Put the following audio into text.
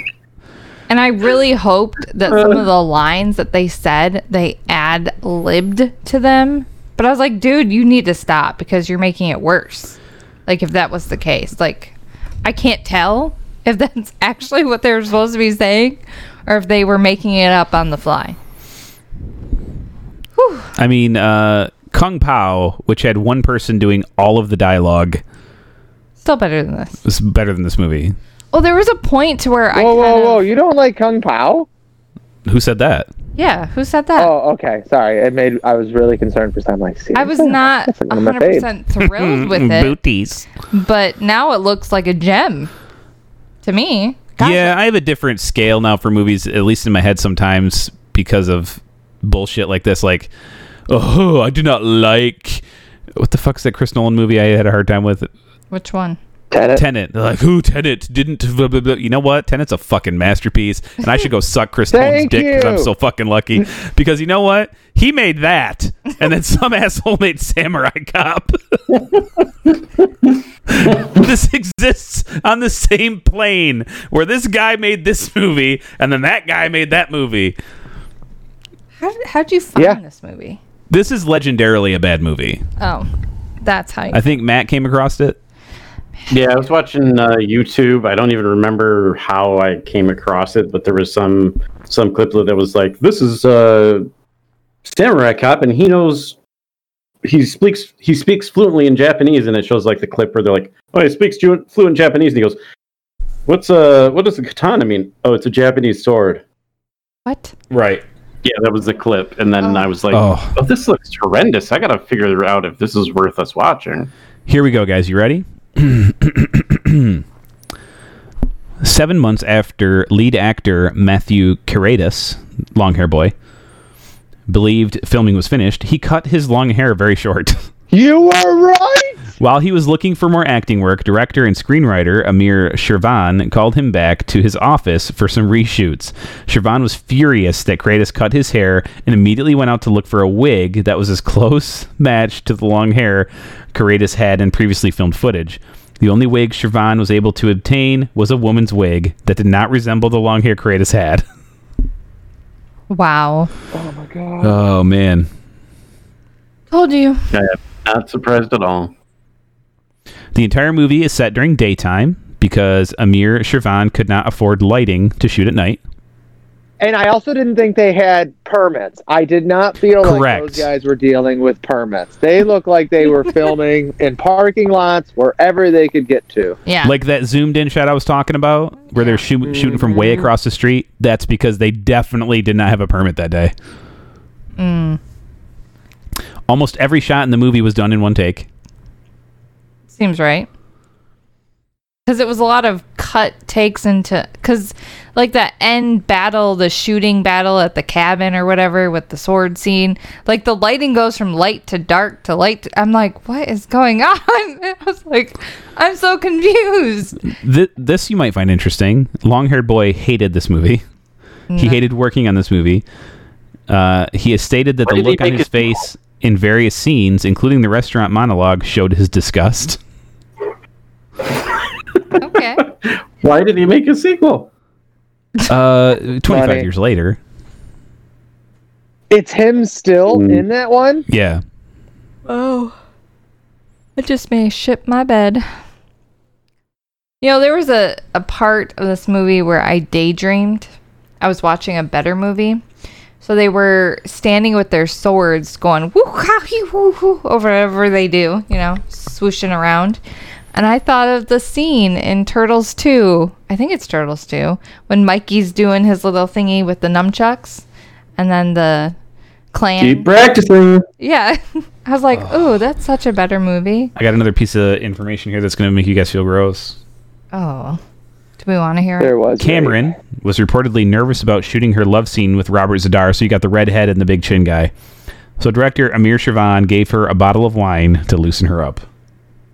And I really hoped that some of the lines that they said they ad libbed to them. But I was like, dude, you need to stop because you're making it worse. Like, if that was the case, like, I can't tell if that's actually what they were supposed to be saying or if they were making it up on the fly. I mean, uh, Kung Pao, which had one person doing all of the dialogue, Still better than this. was better than this movie. Well, there was a point to where I. Whoa, whoa, kind of- whoa! You don't like Kung Pao? Who said that? Yeah, who said that? Oh, okay. Sorry, it made. I was really concerned for some. Like, see, I was not That's one of my 100% thrilled with it, Booties. but now it looks like a gem to me. God, Yeah, I have a different scale now for movies, at least in my head sometimes, because of bullshit like this. Like, oh, I do not like. What the fuck's that Chris Nolan movie I had a hard time with? Which one? favorite. Tenet. They're like, who Tenet didn't. Blah, blah, blah. You know what? Tenet's a fucking masterpiece, and I should go suck Chris Nolan's Thank dick because I'm you. so fucking lucky. Because you know what? He made that, and then some asshole made Samurai Cop. this exists on the same plane where this guy made this movie, and then that guy made that movie. How did, how'd you find Yeah. this movie? This is legendarily a bad movie. Oh, that's how you. I think Matt came across it. Yeah, I was watching uh, YouTube. I don't even remember how I came across it, but there was some some clip that was like, "This is uh, samurai cop, and he knows he speaks he speaks fluently in Japanese." And it shows like the clip where they're like, "Oh, he speaks ju- fluent Japanese," and he goes, What's uh what does a katana mean? Oh, it's a Japanese sword. What? Right. Yeah, that was the clip, and then I was like, Oh. oh. this looks horrendous. I gotta figure out if this is worth us watching." Here we go, guys. You ready? Seven months after lead actor Matthew Caratus, long hair boy, believed filming was finished, he cut his long hair very short. You were right. While he was looking for more acting work, director and screenwriter Amir Shirvan called him back to his office for some reshoots. Shirvan was furious that Kratos cut his hair and immediately went out to look for a wig that was as close match to the long hair Kratos had in previously filmed footage. The only wig Shirvan was able to obtain was a woman's wig that did not resemble the long hair Kratos had. Wow. Oh man. Told you. I am not surprised at all. The entire movie is set during daytime because Amir Shirvan could not afford lighting to shoot at night. And I also didn't think they had permits. I did not feel Correct. like those guys were dealing with permits. They looked like they were filming in parking lots wherever they could get to. Yeah. like that zoomed in shot I was talking about, where they're shoo- shooting from way across the street. That's because they definitely did not have a permit that day. Almost every shot in the movie was done in one take. Seems right. Because it was a lot of cut takes into. Because, like, that end battle, the shooting battle at the cabin or whatever with the sword scene, like, the lighting goes from light to dark to light. To, I'm like, what is going on? I was like, I'm so confused. Th- this you might find interesting. Long haired boy hated this movie. He hated working on this movie. Uh, he has stated that Why the did he look on make his it small? face in various scenes, including the restaurant monologue, showed his disgust. Okay. Why did he make a sequel? Uh, 25 Funny. years later. It's him still in that one. Yeah. Oh. I just may shit my bed. You know, there was a, a part of this movie where I daydreamed. I was watching a better movie. So they were standing with their swords going woo ha hee woo hoo or whatever they do, you know, swooshing around. And I thought of the scene in Turtles 2. I think it's Turtles 2 when Mikey's doing his little thingy with the nunchucks and then the clan Keep practicing. yeah. I was like, oh, that's such a better movie. I got another piece of information here that's going to make you guys feel gross. Oh. Do we want to hear it? There was Cameron was reportedly nervous about shooting her love scene with Robert Zadar, so you got the redhead and the big chin guy. So director Amir Shirvan gave her a bottle of wine to loosen her up.